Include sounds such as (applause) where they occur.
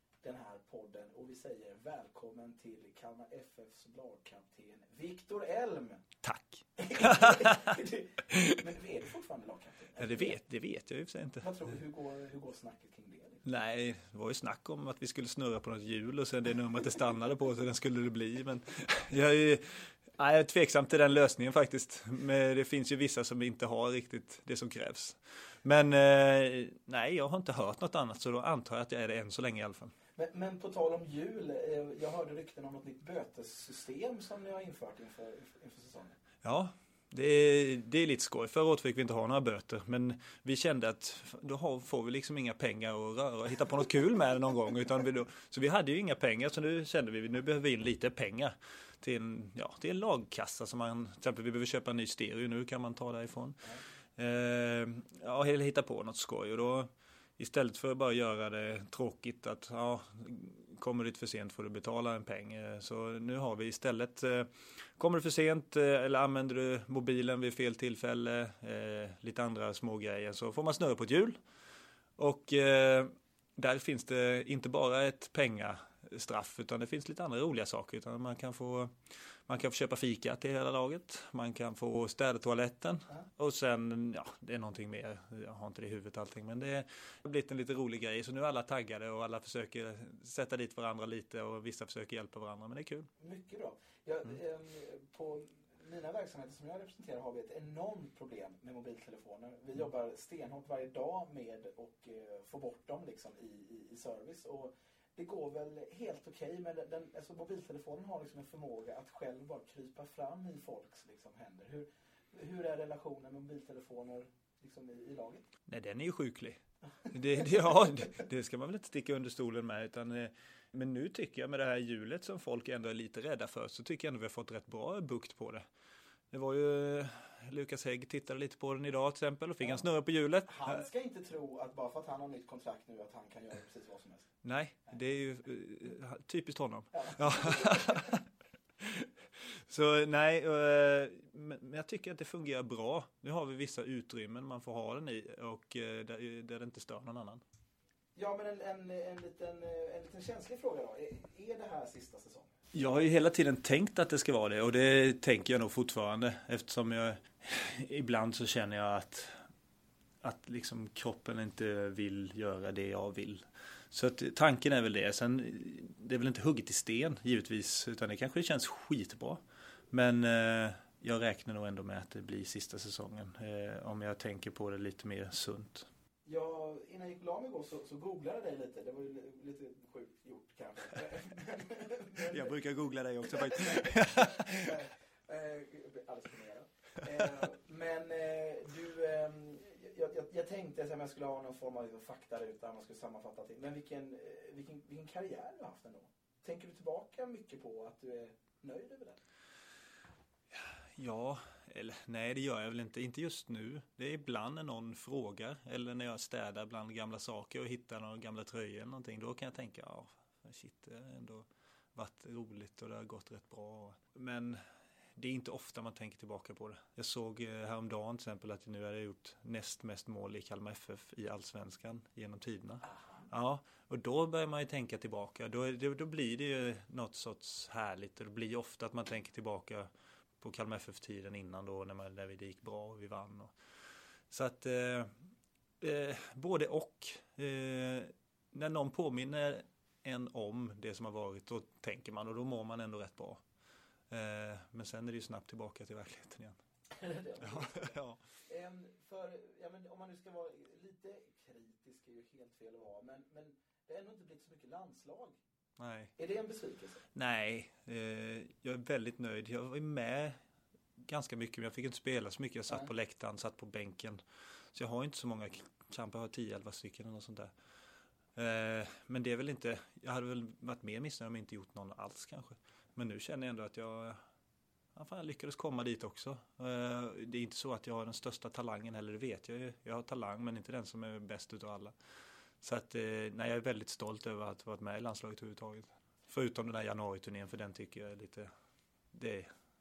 den här podden. Och vi säger välkommen till Kalmar FFs lagkapten Viktor Elm. Tack! (laughs) Men är du fortfarande lagkapten? Ja, det, vet, det vet jag ju för inte. Vad tror du, hur går, hur går snacket kring det? Nej, det var ju snack om att vi skulle snurra på något hjul och sen det numret det stannade på så den skulle det bli. Men (laughs) jag är, nej, jag är tveksam till den lösningen faktiskt. Men det finns ju vissa som inte har riktigt det som krävs. Men eh, nej, jag har inte hört något annat så då antar jag att jag är det än så länge i alla fall. Men, men på tal om jul, eh, jag hörde rykten om något nytt bötessystem som ni har infört inför, inför säsongen. Ja, det är, det är lite skoj. Förra året fick vi inte ha några böter, men vi kände att då får vi liksom inga pengar att röra hitta på något kul med det någon gång. Utan vi då, så vi hade ju inga pengar, så nu kände vi att nu behöver vi in lite pengar till en, ja, till en lagkassa som man, till exempel vi behöver köpa en ny stereo nu kan man ta därifrån. Eh, ja, eller hitta på något skoj och då istället för att bara göra det tråkigt att ja, kommer du för sent får du betala en peng. Eh, så nu har vi istället, eh, kommer du för sent eh, eller använder du mobilen vid fel tillfälle, lite andra små grejer så får man snurra på ett hjul. Och där finns det inte bara ett pengastraff utan det finns lite andra roliga saker. Utan man kan få man kan få köpa fika till hela laget. Man kan få städa toaletten. Ja. Och sen, ja, det är någonting mer. Jag har inte det i huvudet allting. Men det har blivit en lite rolig grej. Så nu är alla taggade och alla försöker sätta dit varandra lite och vissa försöker hjälpa varandra. Men det är kul. Mycket bra. Jag, mm. eh, på mina verksamheter som jag representerar har vi ett enormt problem med mobiltelefoner. Vi mm. jobbar stenhårt varje dag med att eh, få bort dem liksom i, i, i service. Och det går väl helt okej okay, men den, alltså mobiltelefonen har liksom en förmåga att själv bara krypa fram i folks liksom, händer. Hur, hur är relationen med mobiltelefoner liksom, i, i laget? Nej, den är ju sjuklig. (laughs) det, det, ja, det, det, ska man väl inte sticka under stolen med. Utan, eh, men nu tycker jag med det här hjulet som folk ändå är lite rädda för så tycker jag ändå vi har fått rätt bra bukt på det. Det var ju Lukas Hägg tittade lite på den idag till exempel och fick ja. en snurra på hjulet. Han ska inte tro att bara för att han har nytt kontrakt nu att han kan göra precis vad som helst. Nej, det är ju uh, typiskt honom. Ja. ja. (laughs) Så nej, uh, men jag tycker att det fungerar bra. Nu har vi vissa utrymmen man får ha den i och uh, där, där det inte stör någon annan. Ja, men en, en, en, liten, en liten känslig fråga då. Är, är det här sista säsongen? Jag har ju hela tiden tänkt att det ska vara det och det tänker jag nog fortfarande eftersom jag (laughs) ibland så känner jag att att liksom kroppen inte vill göra det jag vill. Så att tanken är väl det. Sen det är väl inte hugget i sten givetvis utan det kanske känns skitbra. Men eh, jag räknar nog ändå med att det blir sista säsongen eh, om jag tänker på det lite mer sunt. Jag, innan jag gick och la mig igår så, så googlade jag dig lite. Det var ju lite sjukt gjort kanske. (laughs) jag brukar googla dig också faktiskt. (laughs) Alldeles imponerad. Men eh, du, ehm, jag, jag, jag tänkte att jag skulle ha någon form av fakta ut där man skulle sammanfatta till. Men vilken, eh, vilken, vilken karriär du har haft ändå. Tänker du tillbaka mycket på att du är nöjd över den? Ja, eller nej det gör jag väl inte. Inte just nu. Det är ibland när någon frågar eller när jag städar bland gamla saker och hittar några gamla tröjor eller någonting. Då kan jag tänka, ja shit det har ändå varit roligt och det har gått rätt bra. Men det är inte ofta man tänker tillbaka på det. Jag såg eh, häromdagen till exempel att jag nu hade gjort näst mest mål i Kalmar FF i Allsvenskan genom tiderna. Ja, och då börjar man ju tänka tillbaka. Då, då blir det ju något sorts härligt. och Det blir ofta att man tänker tillbaka på Kalmar FF-tiden innan då när, man, när det gick bra och vi vann. Och, så att eh, eh, både och. Eh, när någon påminner en om det som har varit då tänker man och då mår man ändå rätt bra. Eh, men sen är det ju snabbt tillbaka till verkligheten igen. (laughs) ja, (laughs) ja. för, ja, men om man nu ska vara lite kritisk är ju helt fel att vara men, men det har ändå inte blivit så mycket landslag. Nej. Är det en besvikelse? Nej, eh, jag är väldigt nöjd. Jag var med ganska mycket men jag fick inte spela så mycket. Jag satt Nej. på läktaren, satt på bänken. Så jag har inte så många kamper, jag har 10-11 stycken eller något sånt där. Eh, men det är väl inte, jag hade väl varit mer missnöjd om jag inte gjort någon alls kanske. Men nu känner jag ändå att jag, ja, fan, jag lyckades komma dit också. Eh, det är inte så att jag har den största talangen heller, det vet jag ju. Jag har talang men inte den som är bäst utav alla. Så att, eh, nej, jag är väldigt stolt över att ha varit med i landslaget överhuvudtaget. Förutom den där januariturnén, för den tycker jag är lite... Det,